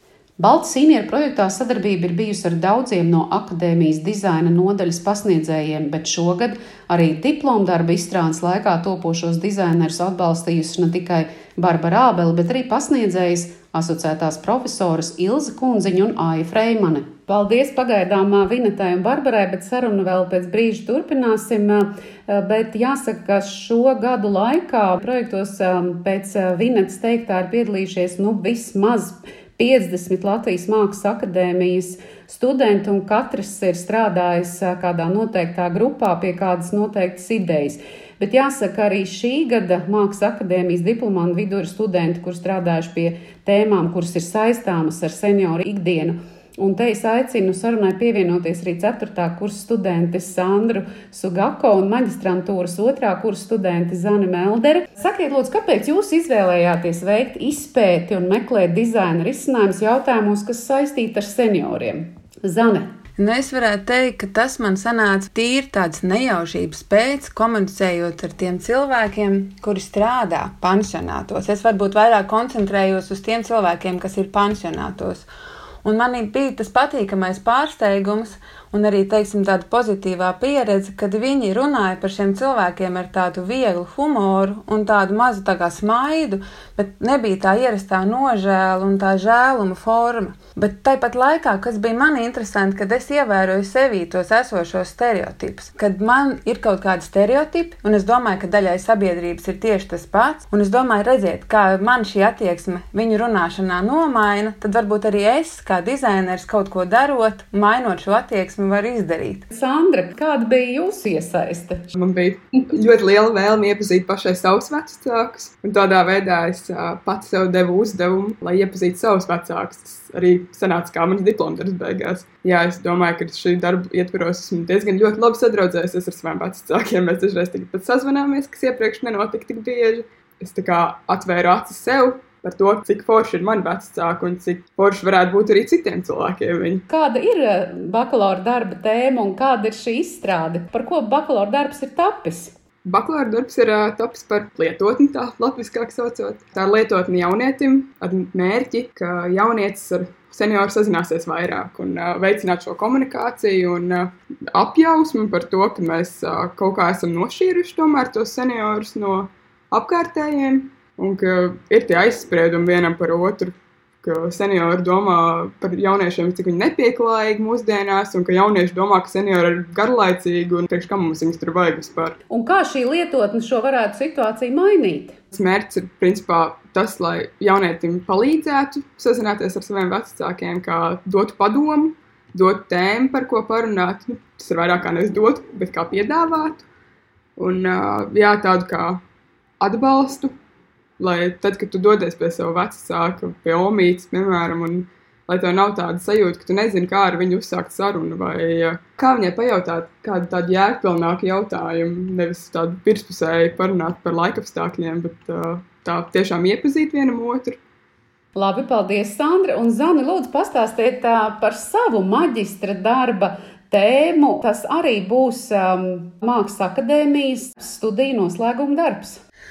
Baltas sīnieru projektā sadarbība ir bijusi ar daudziem no akadēmijas dizaina nodaļas pasniedzējiem, bet šogad arī diplomdarba izstrādes laikā topošos dizainerus atbalstījusi ne tikai Barbara Ābele, bet arī pasniedzējas asociētās profesoras Ilza Kunziņa un Aija Freimane. Paldies pagaidām Vinetai un Barbarai, bet sarunu vēl pēc brīža turpināsim. Bet jāsaka, ka šo gadu laikā projektos pēc Vinetas teiktā ir piedalījušies nu, vismaz 50 Latvijas Mākslas akadēmijas studenti, un katrs ir strādājis kādā noteiktā grupā pie kādas noteiktas idejas. Bet jāsaka, arī šī gada Mākslas akadēmijas diplomantu vidū ir studenti, kur strādājuši pie tēmām, kuras ir saistāmas ar senioru ikdienu. Un te es aicinu sarunai pievienoties arī 4. kursa studenti Sandru Sugako un maģistrantūras 2. kursa studenti Zani Meldere. Sakiet, lūdzu, kāpēc jūs izvēlējāties veikt izpēti un meklēt dizaina risinājumus jautājumos, kas saistīti ar senioriem? Zane. Nu, es varētu teikt, ka tas man sanāca tīri tāds nejaušības pēc, komunicējot ar tiem cilvēkiem, kuri strādā pansionātos. Es varbūt vairāk koncentrējos uz tiem cilvēkiem, kas ir pansionātos. Un man bija tas patīkamais pārsteigums, un arī teiksim, tāda pozitīvā pieredze, kad viņi runāja par šiem cilvēkiem ar tādu vieglu humoru un tādu mazu tā kā smaidu, bet nebija tā ierastā nožēla un tā žēluma forma. Bet tāpat laikā, kas bija man interesanti, kad es ievēroju sevī tos esošos stereotipus, kad man ir kaut kādi stereotipi, un es domāju, ka daļai sabiedrības ir tieši tas pats, un es domāju, redziet, kā man šī attieksme viņu runāšanā nomaina, tad varbūt arī es, kā dizainers, kaut ko darot, mainot šo attieksmi attieksmi var izdarīt. Sandra, kāda bija jūsu iesaiste? Man bija ļoti liela vēlme iepazīt pašai savus vecākus, un tādā veidā es pats sev devu uzdevumu, lai iepazītu savus vecākus. Tas arī sanāca kā mans diplomdarbs beigās. Jā, es domāju, ka šī darba ietvaros esmu diezgan ļoti labi sadraudzējies ar saviem vecākiem. Mēs dažreiz pat sazvanāmies, kas iepriekš nenotika tik bieži. Es tā kā atvēru acis sev, par to, cik forši ir mani vecāki un cik forši varētu būt arī citiem cilvēkiem. Viņi. Kāda ir eh, bakalaura darba tēma un kāda ir šī izstrāde? Par ko bakalaura darbs ir tapis? Bakalaura darbs ir uh, tapis par lietotni, tā latviskāk saucot. Tā ir lietotne jaunietim ar mērķi, ka jaunietis ar senioru sazināsies vairāk un uh, veicināt šo komunikāciju un uh, apjausmu par to, ka mēs uh, kaut kā esam nošķīruši tomēr tos seniorus no apkārtējiem un ka ir tie aizspriedumi vienam par otru. Ka seniori domā par jauniešiem, cik viņi nepieklājīgi mūsdienās, un ka jaunieši domā, ka seniori ir garlaicīgi un priekš kam mums viņus tur vajag vispār. Un kā šī lietotne šo varētu situāciju mainīt? Mērķis ir principā tas, lai jaunietim palīdzētu sazināties ar saviem vecākiem, kā dotu padomu, dotu tēmu, par ko parunāt. Nu, tas ir vairāk kā nevis dot, bet kā piedāvāt. Un jā, tādu kā atbalstu lai tad, kad tu dodies pie sava vecāka, pie omītes, piemēram, un lai tev nav tāda sajūta, ka tu nezini, kā ar viņu uzsākt sarunu, vai kā viņai pajautāt kādu tādu jēgpilnāku jautājumu, nevis tādu pirmspusēju parunāt par laikapstākļiem, bet tā tiešām iepazīt vienam otru. Labi, paldies, Sandra. Un Zani, lūdzu, pastāstiet par savu maģistra darba tēmu. Tas arī būs um, Mākslas akadēmijas studiju noslēguma darbs.